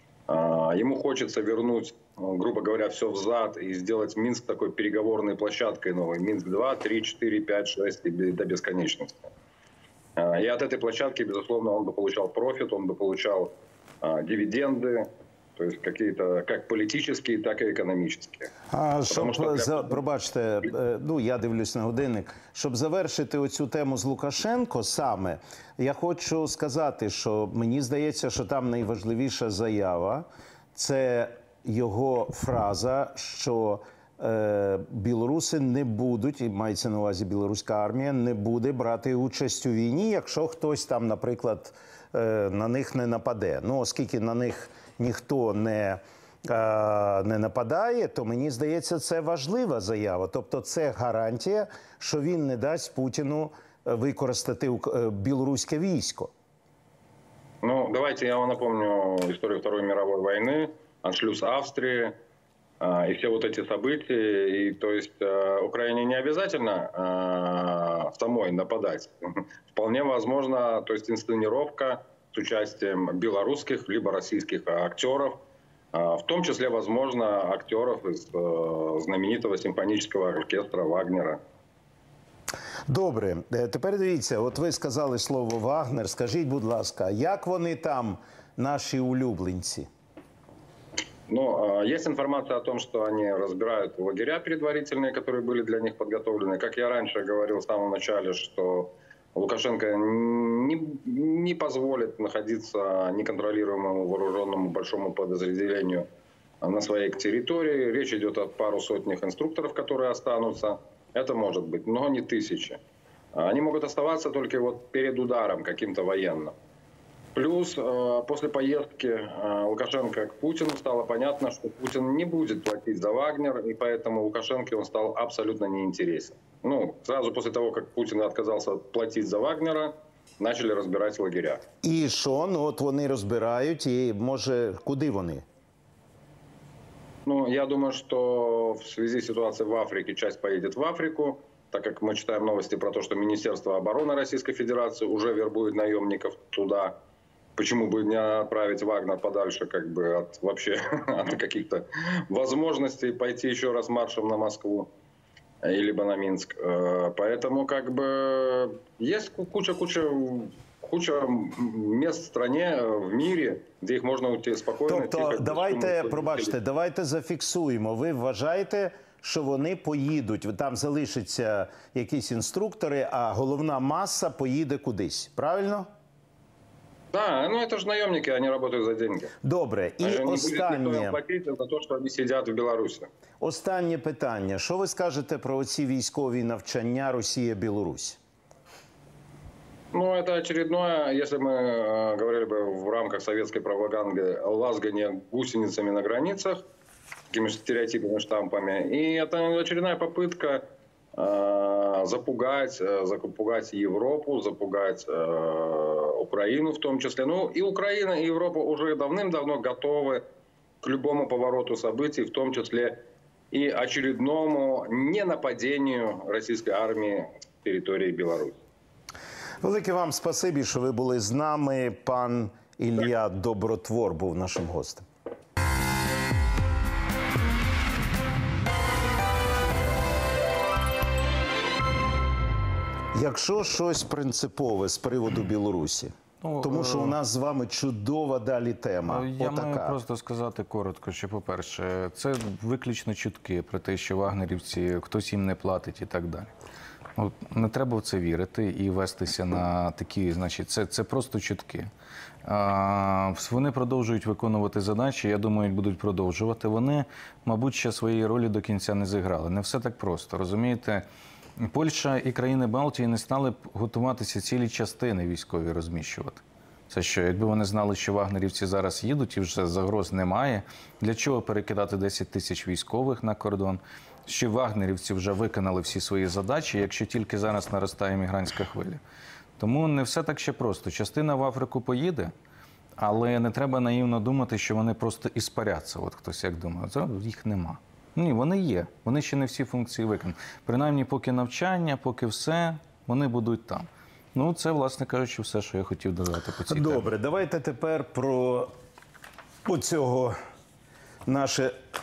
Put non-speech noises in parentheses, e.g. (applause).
Ему хочется вернуть, Э, грубо говоря, все взад и сделать Минск такой переговорной площадкой новой. Минск 2, 3, 4, 5, 6 и до бесконечности. И от этой площадки, безусловно, он бы получал профит, он бы получал дивиденды, то есть какие-то как політичні, так і економічні. А щоб що для... пробачте, е, ну я дивлюсь на годинник. Щоб завершити оцю тему з Лукашенко, саме я хочу сказати, що мені здається, що там найважливіша заява це його фраза, що е, білоруси не будуть, і мається на увазі білоруська армія, не буде брати участь у війні, якщо хтось там, наприклад, е, на них не нападе. Ну, оскільки на них ніхто не е, не нападає, то мені здається, це важлива заява. Тобто, це гарантія, що він не дасть Путіну е, використати е, білоруське військо. Ну, давайте я вам напомню историю Второй мировой войны, аншлюз Австрии а, и все вот эти события. И, то есть а, Украине не обязательно а, самой нападать. (laughs) Вполне возможно, то есть инсценировка с участием белорусских либо российских актеров, в том числе, возможно, актеров из э, знаменитого симфонического оркестра Вагнера. Добре, тепер дивіться, от ви сказали слово Вагнер. Скажіть, будь ласка, як вони там, наші улюбленці? Ну, э, есть информация о том, что они разбирают лагеря предварительные, которые были для них подготовлены. Как я раньше говорил в самом начале, что Лукашенко не, не позволит находиться неконтролируемому вооруженному большому подразделению на своей территории. Речь идет о пару сотнях инструкторов, которые останутся. Это может быть, но не тысячи. Они могут оставаться только вот перед ударом каким-то военным. Плюс э, после поездки э, Лукашенко к Путину стало понятно, что Путин не будет платить за Вагнер, и поэтому Лукашенко он стал абсолютно неинтересен. Ну, сразу после того, как Путин отказался платить за Вагнера, начали разбирать лагеря. І що? Ну от вони розбирають, і може, куди вони? Ну, я думаю, что в связи с ситуацией в Африке часть поедет в Африку, так как мы читаем новости про то, что Министерство обороны Российской Федерации уже вербует наемников туда. почему бы не отправить Вагнер подальше как бы от вообще (laughs) от каких-то возможностей пойти еще раз маршем на Москву и на Минск. Э, поэтому как бы есть куча-куча Куча мест в стране, в мірі, де їх можна уйти спокійно. Тобто, тихо, давайте пробачте, давайте зафіксуємо. Ви вважаєте, що вони поїдуть? Там залишаться якісь інструктори, а головна маса поїде кудись. Правильно? Да, ну это же наемники, они работают за деньги. Добре, і Даже останнє за те, що вони сидять в Білорусі. Останнє питання: що ви скажете про ці військові навчання Росія-Білорусь? Ну, это очередное, если мы э, говорили бы в рамках советской пропаганды, лазгание гусеницами на границах, какими-то стереотипными штампами. И это очередная попытка Е, запугать, е, запугать Европу, запугать е, Украину в том числе. Ну и Украина, и Европа уже давным-давно готовы к любому повороту событий, в том числе и очередному ненападению российской армии в территории Беларуси. Велике вам спасибі, що ви були з нами. Пан Ілля Добротвор був нашим гостем. Якщо щось принципове з приводу Білорусі, Ну, тому що е, у нас з вами чудова далі тема. Е, Я Отака. маю просто сказати коротко, що, по-перше, це виключно чутки про те, що вагнерівці хтось їм не платить і так далі. От, не треба в це вірити і вестися на такі, значить, це, це просто чутки. А, вони продовжують виконувати задачі. Я думаю, будуть продовжувати. Вони, мабуть, ще своєї ролі до кінця не зіграли. Не все так просто. Розумієте, Польща і країни Балтії не стали б готуватися цілі частини військові розміщувати. Це що, якби вони знали, що вагнерівці зараз їдуть і вже загроз немає, для чого перекидати 10 тисяч військових на кордон? Що вагнерівці вже виконали всі свої задачі, якщо тільки зараз наростає мігрантська хвиля. Тому не все так ще просто. Частина в Африку поїде, але не треба наївно думати, що вони просто іспаряться. От хтось як думає, Це їх нема. Ні, вони є. Вони ще не всі функції виконані. Принаймні, поки навчання, поки все, вони будуть там. Ну, це, власне кажучи, все, що я хотів додати по цій темі. Добре, давайте тепер про оцього наше